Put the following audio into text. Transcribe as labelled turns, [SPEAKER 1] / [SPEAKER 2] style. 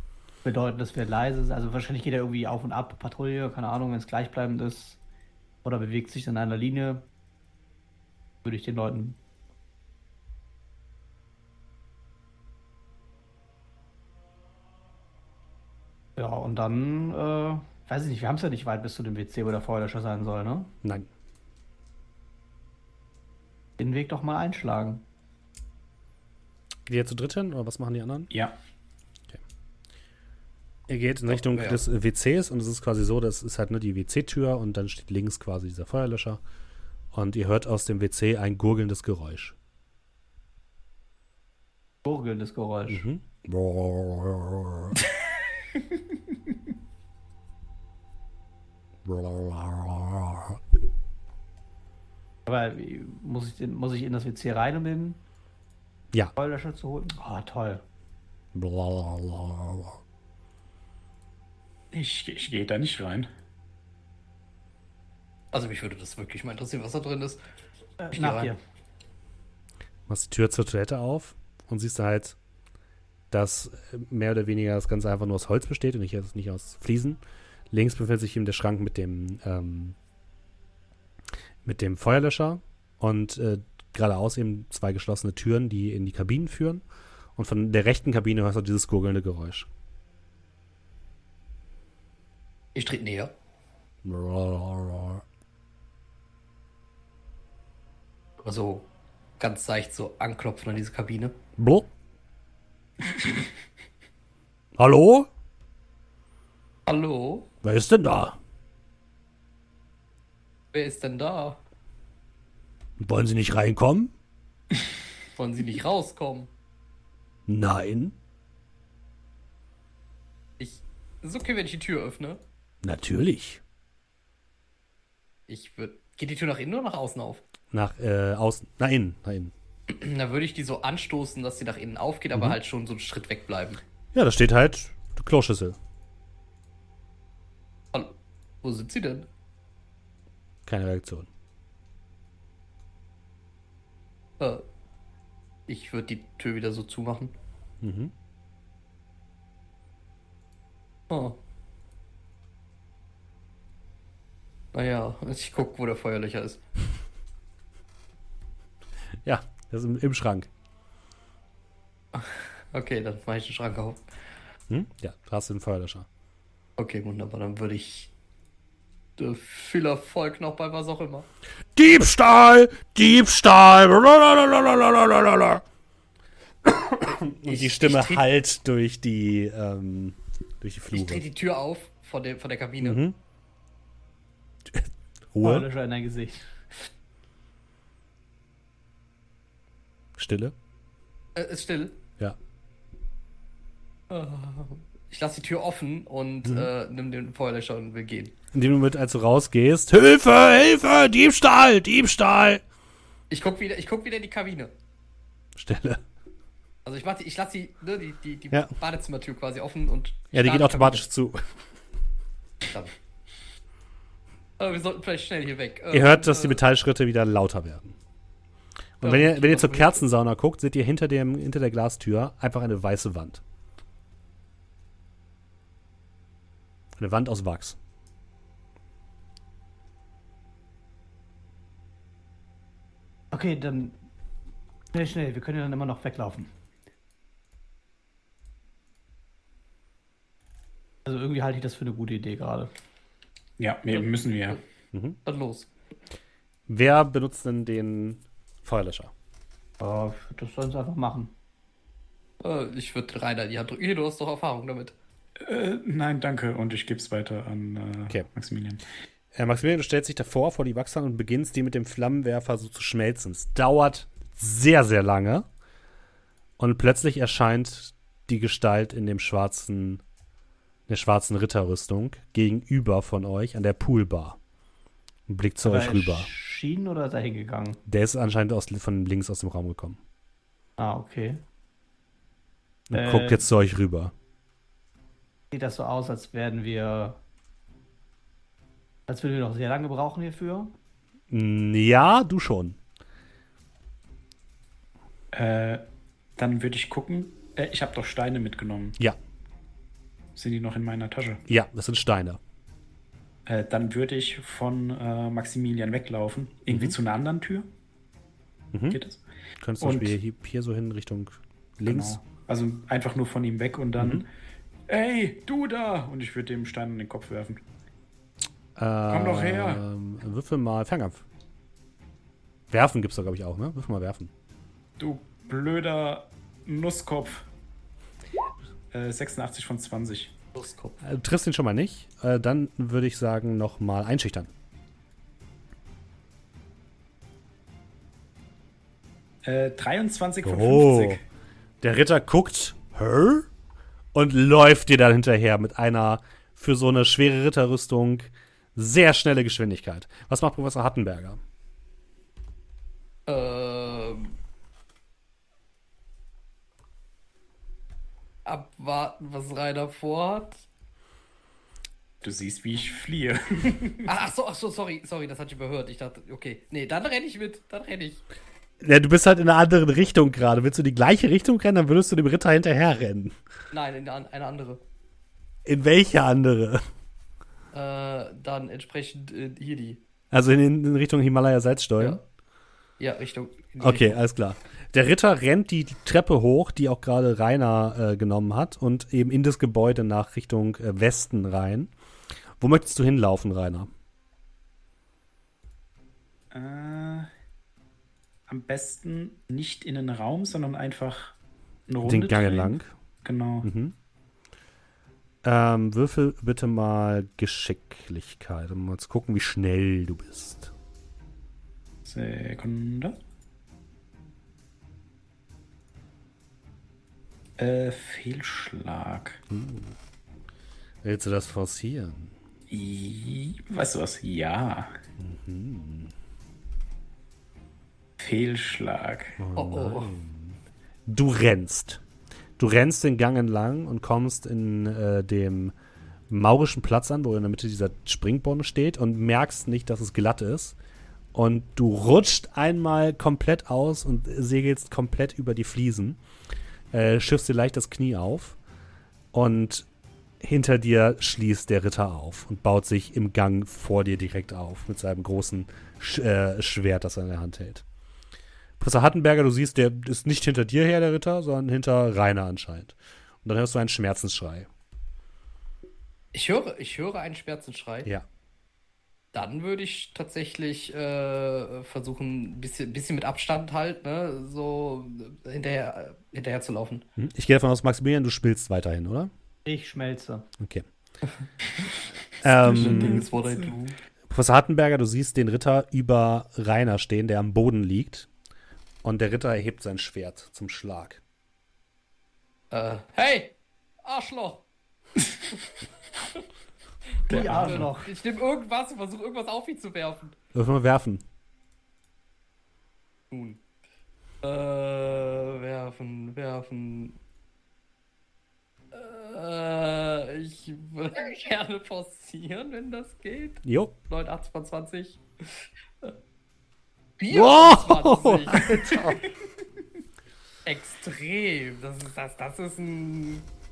[SPEAKER 1] bedeuten, dass wir leise sind. Also wahrscheinlich geht er irgendwie auf und ab, Patrouille, keine Ahnung, wenn es gleichbleibend ist. Oder bewegt sich in einer Linie. Würde ich den Leuten. Ja, und dann, äh, weiß ich nicht, wir haben es ja nicht weit bis zu dem WC, wo der Feuerlöscher sein soll, ne?
[SPEAKER 2] Nein.
[SPEAKER 1] Den Weg doch mal einschlagen.
[SPEAKER 2] Geht ihr zu dritt hin oder was machen die anderen?
[SPEAKER 3] Ja.
[SPEAKER 2] Ihr geht in Richtung
[SPEAKER 4] ja.
[SPEAKER 2] des WCs und es ist quasi so, das ist halt nur die WC-Tür und dann steht links quasi dieser Feuerlöscher. Und ihr hört aus dem WC ein gurgelndes Geräusch.
[SPEAKER 1] Gurgelndes Geräusch.
[SPEAKER 2] Mhm.
[SPEAKER 1] Aber muss ich, den, muss ich in das WC rein, um den
[SPEAKER 2] Ja.
[SPEAKER 1] Feuerlöscher zu holen? Oh, toll.
[SPEAKER 3] Ich, ich gehe da nicht rein.
[SPEAKER 4] Also mich würde das wirklich mal interessieren, was da drin ist.
[SPEAKER 1] Äh,
[SPEAKER 4] Ich
[SPEAKER 1] nach dir.
[SPEAKER 2] Machst die Tür zur Toilette auf und siehst halt, dass äh, mehr oder weniger das Ganze einfach nur aus Holz besteht und nicht, nicht aus Fliesen. Links befindet sich eben der Schrank mit dem, ähm, mit dem Feuerlöscher und äh, geradeaus eben zwei geschlossene Türen, die in die Kabinen führen. Und von der rechten Kabine hörst du dieses gurgelnde Geräusch.
[SPEAKER 4] Ich trete näher. Also ganz seicht so anklopfen an diese Kabine.
[SPEAKER 2] Blub. Hallo?
[SPEAKER 4] Hallo?
[SPEAKER 2] Wer ist denn da?
[SPEAKER 4] Wer ist denn da?
[SPEAKER 2] Wollen Sie nicht reinkommen?
[SPEAKER 4] Wollen Sie nicht rauskommen?
[SPEAKER 2] Nein,
[SPEAKER 4] Ich. Ist okay, wenn ich die Tür öffne.
[SPEAKER 2] Natürlich.
[SPEAKER 4] Ich würde. Geht die Tür nach innen oder nach außen auf?
[SPEAKER 2] Nach äh, außen, nach innen, nach innen.
[SPEAKER 4] Da würde ich die so anstoßen, dass sie nach innen aufgeht, aber halt schon so einen Schritt wegbleiben.
[SPEAKER 2] Ja, da steht halt die Kloschüssel.
[SPEAKER 4] Hallo? Wo sind sie denn?
[SPEAKER 2] Keine Reaktion.
[SPEAKER 4] Äh, ich würde die Tür wieder so zumachen.
[SPEAKER 2] Mhm.
[SPEAKER 4] Oh. Naja, ich guck, wo der Feuerlöcher ist.
[SPEAKER 2] Ja, das ist im, Schrank.
[SPEAKER 4] Okay, dann mache ich den Schrank auf.
[SPEAKER 2] Hm? Ja, da hast du den Feuerlöscher.
[SPEAKER 4] Okay, wunderbar. Dann würde ich äh, viel Erfolg noch bei was auch immer.
[SPEAKER 2] Diebstahl! Diebstahl! Und die
[SPEAKER 4] Ich-
[SPEAKER 2] Stimme
[SPEAKER 4] ich
[SPEAKER 2] hallt durch die, ähm, durch die
[SPEAKER 4] Ich
[SPEAKER 2] Flure.
[SPEAKER 4] drehe die Tür auf von der, von der Kabine.
[SPEAKER 2] Mhm. Ruhe.
[SPEAKER 1] Feuerlöscher in dein Gesicht.
[SPEAKER 2] Stille.
[SPEAKER 4] Äh, ist still.
[SPEAKER 2] Ja.
[SPEAKER 4] Äh, Ich lasse die Tür offen und
[SPEAKER 2] Mhm.
[SPEAKER 4] äh, nimm den Feuerlöscher und will gehen.
[SPEAKER 2] In dem Moment, als du rausgehst, Hilfe, Hilfe, Diebstahl, Diebstahl.
[SPEAKER 4] Ich guck wieder, ich guck wieder in die Kabine.
[SPEAKER 2] Stille.
[SPEAKER 4] Also ich mach die, ich lasse die, ne, die, die, die
[SPEAKER 2] Ja.
[SPEAKER 4] Badezimmertür quasi offen und.
[SPEAKER 2] Ja, die geht automatisch zu.
[SPEAKER 4] Kabine. Aber wir sollten vielleicht schnell hier weg.
[SPEAKER 2] Ihr
[SPEAKER 4] Ähm,
[SPEAKER 2] hört, dass die
[SPEAKER 4] äh,
[SPEAKER 2] Metallschritte wieder lauter werden. Und
[SPEAKER 4] Ja,
[SPEAKER 2] wenn ihr, wenn ihr zur Kerzensauna guckt, seht ihr hinter, dem, hinter der Glastür einfach eine weiße Wand. Eine Wand aus Wachs.
[SPEAKER 1] Okay, dann schnell, schnell. Wir können ja dann immer noch weglaufen. Also irgendwie halte ich das für eine gute Idee gerade.
[SPEAKER 3] Ja, wir müssen wir.
[SPEAKER 4] Dann los.
[SPEAKER 2] Wer benutzt denn den Feuerlöscher?
[SPEAKER 1] Würde das sonst einfach machen.
[SPEAKER 4] Äh, ich würde Rainer die Hand drücken. Hier, du hast doch Erfahrung damit.
[SPEAKER 3] Äh, nein, danke. Und ich gebe es weiter an äh,
[SPEAKER 2] Okay.
[SPEAKER 3] Maximilian.
[SPEAKER 2] Äh, Maximilian, du stellst dich davor vor die Wachsern und beginnst die mit dem Flammenwerfer so zu schmelzen. Es dauert sehr, sehr lange. Und plötzlich erscheint die Gestalt in dem schwarzen, der schwarzen Ritterrüstung gegenüber von euch an der Poolbar. Und blickt zu euch
[SPEAKER 1] Ist er
[SPEAKER 2] rüber.
[SPEAKER 1] Erschienen oder ist er hingegangen?
[SPEAKER 2] Der ist anscheinend aus, von links aus dem Raum gekommen.
[SPEAKER 1] Ah, okay.
[SPEAKER 2] Und
[SPEAKER 1] Äh.
[SPEAKER 2] guckt jetzt zu euch rüber.
[SPEAKER 1] Sieht das so aus, als werden wir. Als würden wir noch sehr lange brauchen hierfür?
[SPEAKER 2] Ja, du schon.
[SPEAKER 3] Äh, dann würde ich gucken. Äh, ich habe doch Steine mitgenommen.
[SPEAKER 2] Ja,
[SPEAKER 3] Sind die noch in meiner Tasche?
[SPEAKER 2] ja, das sind Steine.
[SPEAKER 3] Äh, dann würde ich von äh, Maximilian weglaufen. Irgendwie zu einer anderen Tür.
[SPEAKER 2] Mhm.
[SPEAKER 3] Geht das?
[SPEAKER 2] Du könntest zum
[SPEAKER 3] Und-
[SPEAKER 2] Beispiel hier, hier so hin Richtung links.
[SPEAKER 3] Genau. Also einfach nur von ihm weg und dann.
[SPEAKER 2] Mhm.
[SPEAKER 3] Ey, du da! Und ich würde dem Stein in den Kopf werfen.
[SPEAKER 2] Komm
[SPEAKER 3] doch her.
[SPEAKER 2] Ähm, würfel mal Fernkampf. Werfen gibt's da, glaube ich, auch, ne? Würfel mal werfen.
[SPEAKER 3] Du blöder Nusskopf. Äh, 86 von 20.
[SPEAKER 4] Loskopf.
[SPEAKER 2] Äh, Du triffst ihn schon mal nicht. Äh, dann würde ich sagen, noch mal einschüchtern.
[SPEAKER 3] Äh, 23 von
[SPEAKER 2] Oh.
[SPEAKER 3] 50.
[SPEAKER 2] Der Ritter guckt Hä? und läuft dir dann hinterher mit einer für so eine schwere Ritterrüstung sehr schnelle Geschwindigkeit. Was macht Professor Hattenberger?
[SPEAKER 4] Ähm. Abwarten, was Rainer vorhat.
[SPEAKER 3] Du siehst, wie ich fliehe.
[SPEAKER 4] Ach, ach so, ach so, sorry, sorry, das hatte ich überhört. Ich dachte, okay, nee, dann renne ich mit, dann renne ich.
[SPEAKER 2] Ja, du bist halt in einer anderen Richtung gerade. Willst du die gleiche Richtung rennen, dann würdest du dem Ritter hinterher rennen.
[SPEAKER 4] Nein, in eine eine andere.
[SPEAKER 2] In welche andere?
[SPEAKER 4] Äh, dann entsprechend äh, hier die.
[SPEAKER 2] Also in, in Richtung Himalaya-Salzsteuer?
[SPEAKER 4] Ja, Richtung. in die
[SPEAKER 2] Okay,
[SPEAKER 4] Richtung.
[SPEAKER 2] alles klar. Der Ritter rennt die, die Treppe hoch, die auch gerade Rainer äh, genommen hat, und eben in das Gebäude nach Richtung äh, Westen rein. Wo möchtest du hinlaufen, Rainer?
[SPEAKER 3] äh, am besten nicht in den Raum, sondern einfach eine Runde.
[SPEAKER 2] Den Gang entlang.
[SPEAKER 3] Genau.
[SPEAKER 2] Mhm. Ähm, würfel bitte mal Geschicklichkeit, um mal zu gucken, wie schnell du bist.
[SPEAKER 3] Sekunde. Äh, Fehlschlag.
[SPEAKER 2] Willst du das forcieren?
[SPEAKER 3] I, weißt du was? Ja.
[SPEAKER 2] Mhm.
[SPEAKER 3] Fehlschlag.
[SPEAKER 4] Oh, oh.
[SPEAKER 2] Du rennst. Du rennst den Gang entlang und kommst in äh, dem maurischen Platz an, wo in der Mitte dieser Springbrunnen steht und merkst nicht, dass es glatt ist. Und du rutscht einmal komplett aus und segelst komplett über die Fliesen. Äh, schiffst dir leicht das Knie auf. Und hinter dir schließt der Ritter auf und baut sich im Gang vor dir direkt auf mit seinem großen Sch äh, Schwert, das er in der Hand hält. Professor Hattenberger, du siehst, der ist nicht hinter dir her, der Ritter, sondern hinter Rainer anscheinend. Und dann hörst du einen Schmerzensschrei.
[SPEAKER 4] Ich höre, ich höre einen Schmerzensschrei.
[SPEAKER 2] Ja.
[SPEAKER 4] Dann würde ich tatsächlich äh, versuchen, ein bisschen, bisschen mit Abstand halt, ne, so hinterher, äh, hinterher zu laufen.
[SPEAKER 2] Hm? Ich gehe davon aus, Maximilian, du spielst weiterhin, oder?
[SPEAKER 1] Ich schmelze.
[SPEAKER 2] Okay. Ähm,
[SPEAKER 4] do.
[SPEAKER 2] Professor Hattenberger, du siehst den Ritter über Rainer stehen, der am Boden liegt. Und der Ritter erhebt sein Schwert zum Schlag.
[SPEAKER 4] Äh, hey! Arschloch!
[SPEAKER 1] Die Arschloch.
[SPEAKER 4] Ich nehme irgendwas und versuche irgendwas auf ihn zu werfen.
[SPEAKER 2] Wirf mal werfen.
[SPEAKER 4] Nun. Äh, werfen, werfen. Äh, ich würde gerne forcieren, wenn das geht.
[SPEAKER 2] Jo.
[SPEAKER 4] 9, 8, 20.
[SPEAKER 2] Wow!
[SPEAKER 4] 24. Extrem. Das ist, das, das ist ein